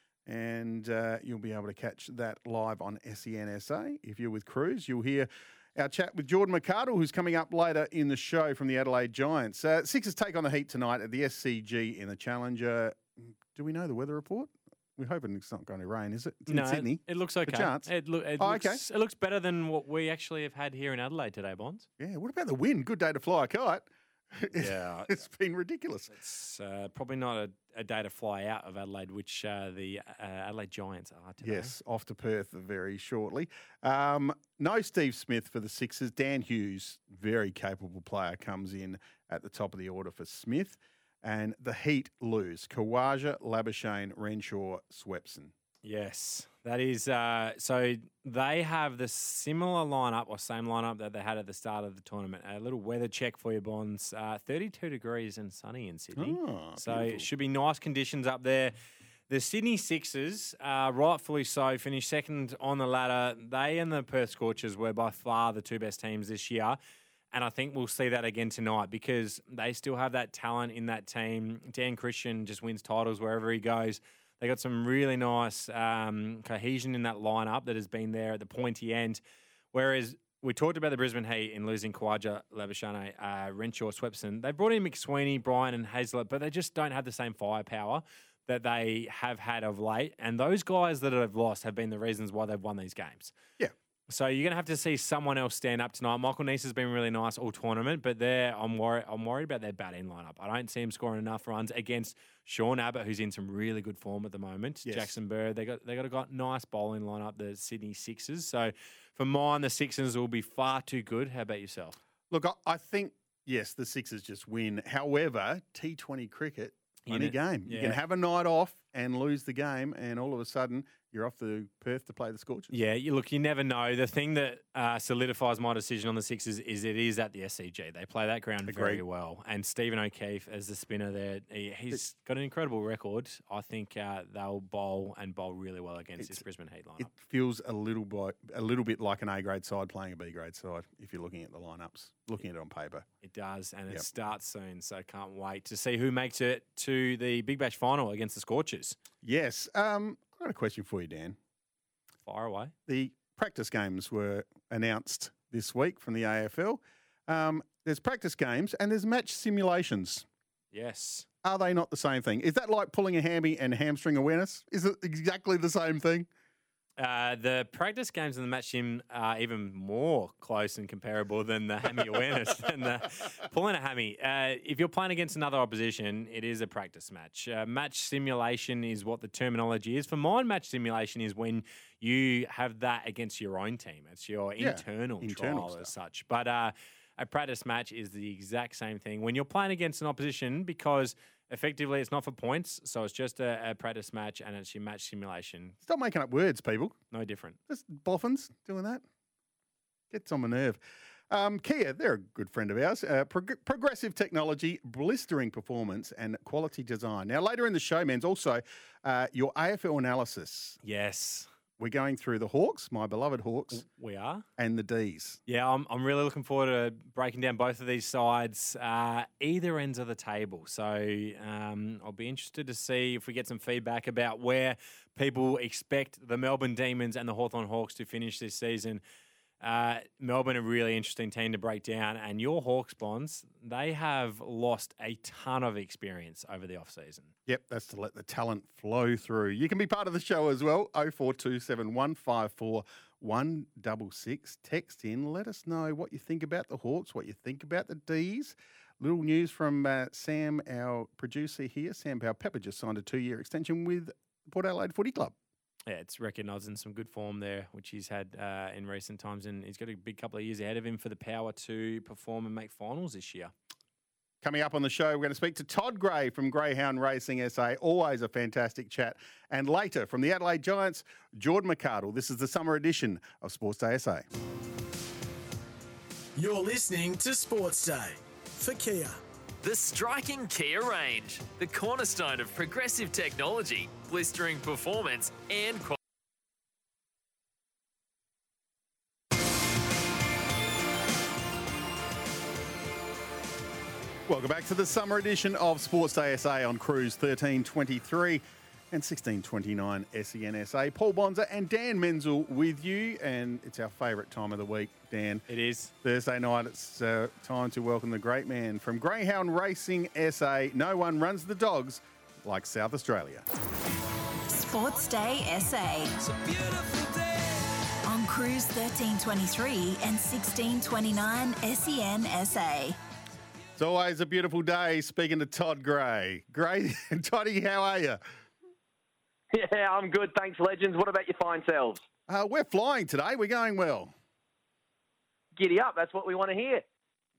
And uh, you'll be able to catch that live on SENSA. If you're with Cruise, you'll hear our chat with Jordan McArdle, who's coming up later in the show from the Adelaide Giants. Uh, Sixers take on the Heat tonight at the SCG in the Challenger. Do we know the weather report? We're hoping it's not going to rain, is it? It's no, it- Sydney. It, looks okay. chance. It, look, it, Oh, looks, okay. it looks better than what we actually have had here in Adelaide today, Bonds. Yeah, what about the wind? Good day to fly a kite. Yeah. it's been ridiculous. It's uh, probably not a, a day to fly out of Adelaide, which uh, the uh, Adelaide Giants are today. Yes, off to Perth very shortly. Um, no Steve Smith for the Sixers. Dan Hughes, very capable player, comes in at the top of the order for Smith. And the Heat lose. Khawaja, Labuschagne, Renshaw, Swepson. Yes, that is. Uh, so they have the similar lineup or same lineup that they had at the start of the tournament. A little weather check for your bonds. Uh, 32 degrees and sunny in Sydney. Oh, so beautiful. it should be nice conditions up there. The Sydney Sixers, uh, rightfully so, finished second on the ladder. They and the Perth Scorchers were by far the two best teams this year. And I think we'll see that again tonight because they still have that talent in that team. Dan Christian just wins titles wherever he goes. They got some really nice um, cohesion in that lineup that has been there at the pointy end. Whereas we talked about the Brisbane Heat in losing Khawaja, Labuschagne, uh, Renshaw, Swepson. They brought in McSweeney, Bryan, and Hazlett, but they just don't have the same firepower that they have had of late. And those guys that have lost have been the reasons why they've won these games. Yeah. So you're going to have to see someone else stand up tonight. Michael Neser has been really nice all tournament, but there I'm worried. I'm worried about their batting lineup. I don't see him scoring enough runs against Sean Abbott, who's in some really good form at the moment. Yes. Jackson Bird, they got they got a got nice bowling lineup. The Sydney Sixers. So for mine, the Sixers will be far too good. How about yourself? Look, I, I think yes, the Sixers just win. However, T20 cricket, funny know- game. You can have a night off and lose the game, and all of a sudden you're off to Perth to play the Scorchers. Yeah, you look, you never know. The thing that uh, solidifies my decision on the Sixers is it is at the SCG. They play that ground very well. And Stephen O'Keefe, as the spinner there, he, he's got an incredible record. I think uh, they'll bowl and bowl really well against this Brisbane Heat lineup. It feels a little bit, a little bit like an A grade side playing a B grade side if you're looking at the lineups, looking at it on paper. It does, and it starts soon. So can't wait to see who makes it to the Big Bash final against the Scorchers. Yes. Um, I've got a question for you, Dan. Fire away. The practice games were announced this week from the AFL. Um, there's practice games and there's match simulations. Yes. Are they not the same thing? Is that like pulling a hammy and hamstring awareness? Is it exactly the same thing? Uh, the practice games and the match sim are even more close and comparable than the hammy awareness than the pulling a hammy. Uh, if you're playing against another opposition, it is a practice match. Uh, match simulation is what the terminology is. For mine, match simulation is when you have that against your own team. It's your Yeah, internal, internal trial as such. But uh, a practice match is the exact same thing when you're playing against an opposition because effectively it's not for points, so it's just a, a practice match and it's your match simulation. Stop making up words, people. No different. Just boffins doing that. Gets on my nerve. Um, Kia, they're a good friend of ours. Uh, prog- progressive technology, blistering performance, and quality design. Now, later in the show, Menz also uh, your AFL analysis. Yes, We're going through the Hawks, my beloved Hawks, we are. and the D's. Yeah, I'm, I'm really looking forward to breaking down both of these sides, uh, either ends of the table. So um, I'll be interested to see if we get some feedback about where people expect the Melbourne Demons and the Hawthorn Hawks to finish this season. Uh, Melbourne, a really interesting team to break down, and your Hawks bonds, they have lost a ton of experience over the off-season. Yep, that's to let the talent flow through. You can be part of the show as well. 0427 154 166. Text in. Let us know what you think about the Hawks, what you think about the D's. Little news from uh, Sam, our producer here. Sam Powell Pepper just signed a two year extension with Port Adelaide Footy Club. Yeah, it's recognising some good form there, which he's had uh, in recent times, and he's got a big couple of years ahead of him for the power to perform and make finals this year. Coming up on the show, we're going to speak to Todd Gray from Greyhound Racing SA. Always a fantastic chat. And later, from the Adelaide Giants, Jordan McArdle. This is the summer edition of Sports Day SA. You're listening to Sports Day for Kia. The striking Kia range, the cornerstone of progressive technology, blistering performance, and quality. Welcome back to the summer edition of Sports Day SA on Cruise 1323 and 1629 SENSA. Paul Bonza and Dan Menzel with you, and it's our favourite time of the week, Dan. It is. Thursday night, it's uh, time to welcome the great man from Greyhound Racing SA. No one runs the dogs like South Australia. Sports Day SA. On Cruise 1323 and 1629 SEN SA. It's always a beautiful day speaking to Todd Gray. Gray, Toddy, how are you? Yeah, I'm good. Thanks, legends. What about your fine selves? Uh, we're flying today. We're going well. Giddy up. That's what we want to hear.